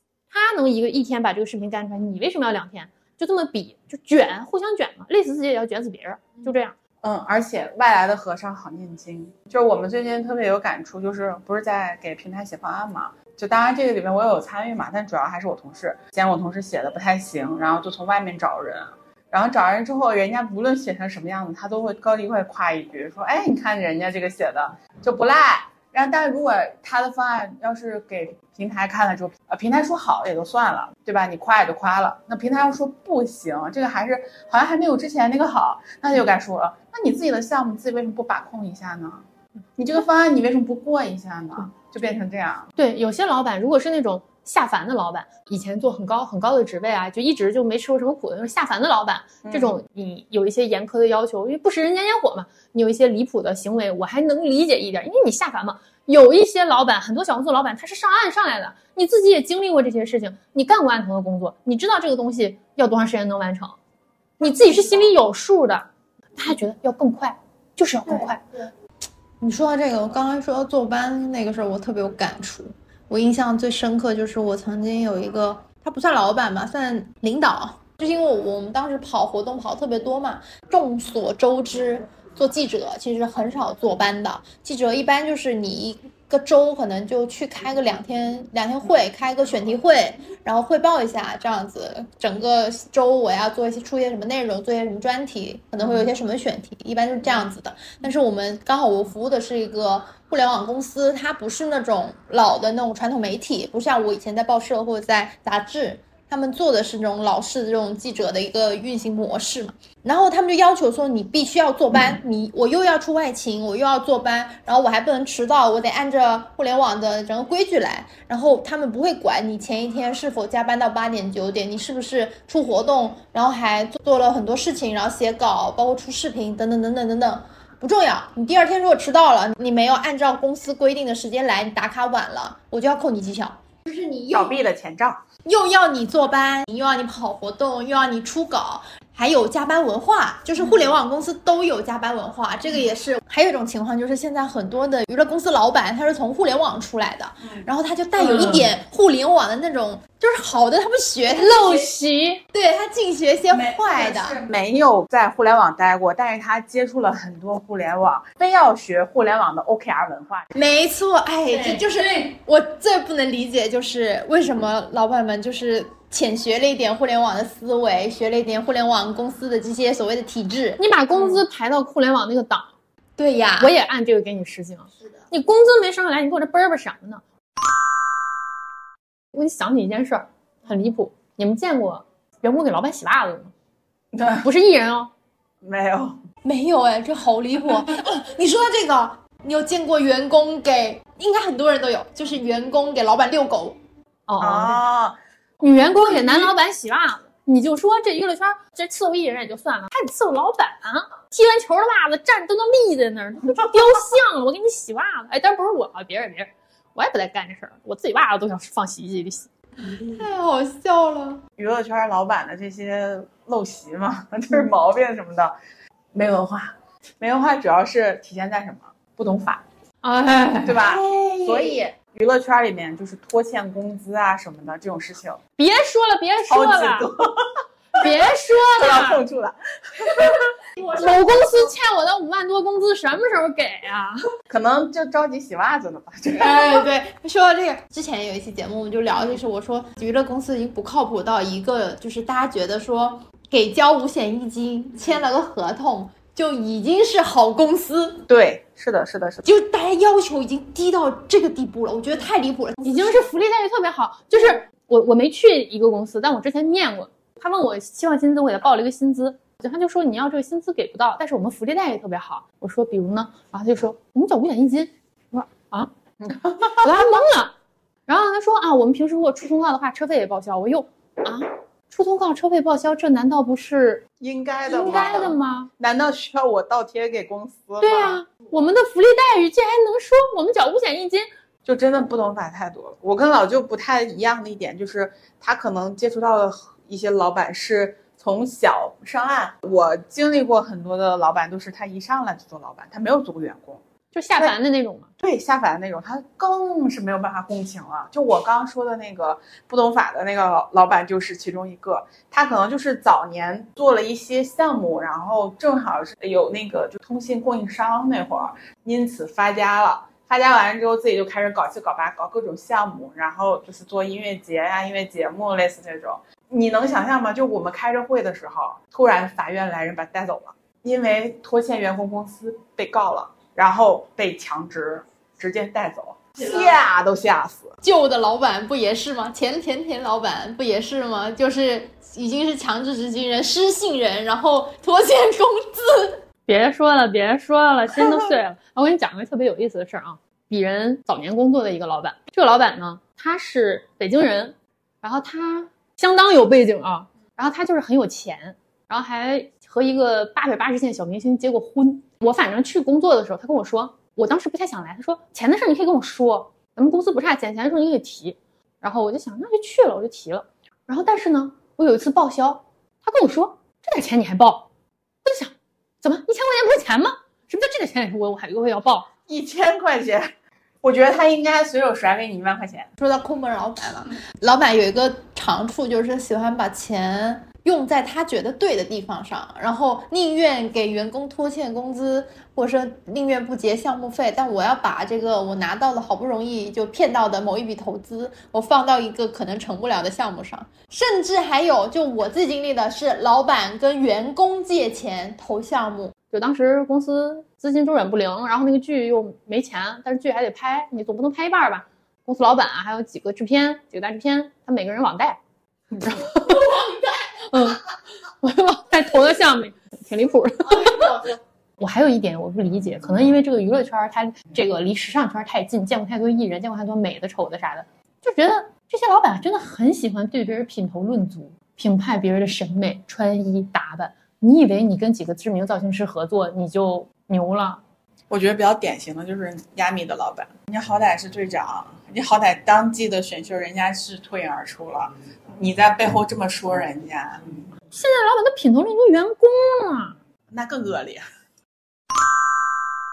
他能一个一天把这个视频干出来，你为什么要两天？就这么比，就卷，互相卷嘛，累死自己也要卷死别人，就这样。嗯，而且外来的和尚好念经，就是我们最近特别有感触，就是不是在给平台写方案嘛？就当然这个里面我有参与嘛，但主要还是我同事，嫌我同事写的不太行，然后就从外面找人，然后找人之后，人家无论写成什么样子，他都会高低会夸一句，说，哎，你看人家这个写的就不赖。然后，但如果他的方案要是给平台看了之后，呃，平台说好也就算了，对吧？你夸也就夸了。那平台要说不行，这个还是好像还没有之前那个好，那就该说了。那你自己的项目，自己为什么不把控一下呢？你这个方案，你为什么不过一下呢？就变成这样。对，有些老板如果是那种下凡的老板，以前做很高很高的职位啊，就一直就没吃过什么苦的，就是下凡的老板，这种你有一些严苛的要求，因为不食人间烟火嘛。你有一些离谱的行为，我还能理解一点，因为你下凡嘛。有一些老板，很多小公司老板他是上岸上来的，你自己也经历过这些事情，你干过案头的工作，你知道这个东西要多长时间能完成，你自己是心里有数的。他还觉得要更快，就是要更快。你说到这个，我刚刚说坐班那个事儿，我特别有感触。我印象最深刻就是我曾经有一个，他不算老板吧，算领导，就是因为我们当时跑活动跑特别多嘛，众所周知。做记者其实很少坐班的，记者一般就是你个周可能就去开个两天两天会，开个选题会，然后汇报一下这样子。整个周我要做一些出一些什么内容，做一些什么专题，可能会有一些什么选题，一般就是这样子的。但是我们刚好我服务的是一个互联网公司，它不是那种老的那种传统媒体，不像我以前在报社或者在杂志。他们做的是这种老式的这种记者的一个运行模式嘛，然后他们就要求说你必须要坐班，你我又要出外勤，我又要坐班，然后我还不能迟到，我得按照互联网的整个规矩来。然后他们不会管你前一天是否加班到八点九点，你是不是出活动，然后还做了很多事情，然后写稿，包括出视频等等等等等等，不重要。你第二天如果迟到了，你没有按照公司规定的时间来，你打卡晚了，我就要扣你绩效。就是你倒闭的前兆。又要你坐班，又要你跑活动，又要你出稿。还有加班文化，就是互联网公司都有加班文化，这个也是。还有一种情况就是，现在很多的娱乐公司老板他是从互联网出来的，然后他就带有一点互联网的那种，就是好的他不学，陋习，对他净学些坏的。没有在互联网待过，但是他接触了很多互联网，非要学互联网的 OKR 文化。没错，哎，这就是我最不能理解，就是为什么老板们就是。浅学了一点互联网的思维，学了一点互联网公司的这些所谓的体制。你把工资排到互联网那个档，对呀，我也按这个给你实行。是的，你工资没升上来，你给我这啵啵什么呢？我给你想起一件事儿，很离谱。你们见过员工给老板洗袜子吗？对，不是艺人哦，没有，没有哎，这好离谱。你说的这个，你有见过员工给？应该很多人都有，就是员工给老板遛狗。哦。女员工给男老板洗袜子，你就说这娱乐圈这伺候艺人也就算了，还得伺候老板。踢完球的袜子站都能立在那儿，雕像了。我给你洗袜子，哎，但不是我啊，别人别人，我也不带干这事儿，我自己袜子都想放洗衣机里洗。太好笑了，娱乐圈老板的这些陋习嘛，就是毛病什么的，没文化，没文化主要是体现在什么？不懂法，哎，对吧？所以。娱乐圈里面就是拖欠工资啊什么的这种事情，别说了，别说了，别说 了，要碰住了。某公司欠我的五万多工资什么时候给啊？可能就着急洗袜子了吧？哎，对，说到这个，之前有一期节目我们就聊，就是我说娱乐公司已经不靠谱到一个，就是大家觉得说。给交五险一金，签了个合同，就已经是好公司。对，是的，是的，是的。就大家要求已经低到这个地步了，我觉得太离谱了。已经是福利待遇特别好。就是我我没去一个公司，但我之前面过，他问我期望薪资，我给他报了一个薪资，他就说你要这个薪资给不到，但是我们福利待遇特别好。我说比如呢，然后他就说我们缴五险一金。我说啊，我当时懵了。然后他说啊，我们平时如果出通告的话，车费也报销。我又啊，出通告车费报销，这难道不是应该的，应该的？吗？难道需要我倒贴给公司吗？对啊、我们的福利待遇竟然能说我们缴五险一金？就真的不懂法太多了。我跟老舅不太一样的一点就是，他可能接触到的一些老板是从小上岸。我经历过很多的老板，都是他一上来就做老板，他没有做过员工。就下凡的那种嘛。对下凡的那种，他更是没有办法共情了。就我刚刚说的那个不懂法的那个老板，就是其中一个。他可能就是早年做了一些项目，然后正好是有那个就通信供应商那会儿，因此发家了。发家完了之后，自己就开始搞七搞八，搞各种项目，然后就是做音乐节呀、音乐节目，类似这种。你能想象吗？就我们开着会的时候，突然法院来人把他带走了，因为拖欠员工工资被告了，然后被强制直接带走，吓都吓死。旧的老板不也是吗？前前前老板不也是吗？就是已经是强制执行人、失信人，然后拖欠工资。别说了，别说了，心都碎了。我跟你讲个特别有意思的事儿啊，鄙人早年工作的一个老板，这个老板呢，他是北京人，然后他相当有背景啊，然后他就是很有钱，然后还和一个八百八十线小明星结过婚。我反正去工作的时候，他跟我说，我当时不太想来，他说钱的事儿你可以跟我说，咱们公司不差钱，钱的事儿你可以提。然后我就想，那就去了，我就提了。然后但是呢，我有一次报销，他跟我说这点钱你还报，我就想。怎么一千块钱不是钱吗？什么叫这点钱我我还我也要报？一千块钱，我觉得他应该随手甩给你一万块钱。说到抠门老板了，老板有一个长处就是喜欢把钱用在他觉得对的地方上，然后宁愿给员工拖欠工资，或者说宁愿不结项目费，但我要把这个我拿到的好不容易就骗到的某一笔投资，我放到一个可能成不了的项目上，甚至还有就我自己经历的是，老板跟员工借钱投项目。就当时公司资金周转不灵，然后那个剧又没钱，但是剧还得拍，你总不能拍一半吧？公司老板啊，还有几个制片，几个大制片，他每个人网贷，你知道吗？网贷，嗯，我网贷投的项目挺离谱的。我还有一点我不理解，可能因为这个娱乐圈它这个离时尚圈太近，见过太多艺人，见过太多美的、丑的啥的，就觉得这些老板真的很喜欢对别人品头论足，评判别人的审美、穿衣打扮。你以为你跟几个知名造型师合作你就牛了？我觉得比较典型的就是亚米的老板，人家好歹是队长，人家好歹当季的选秀人家是脱颖而出了，你在背后这么说人家，现在老板都品头论足员工了，那更恶劣。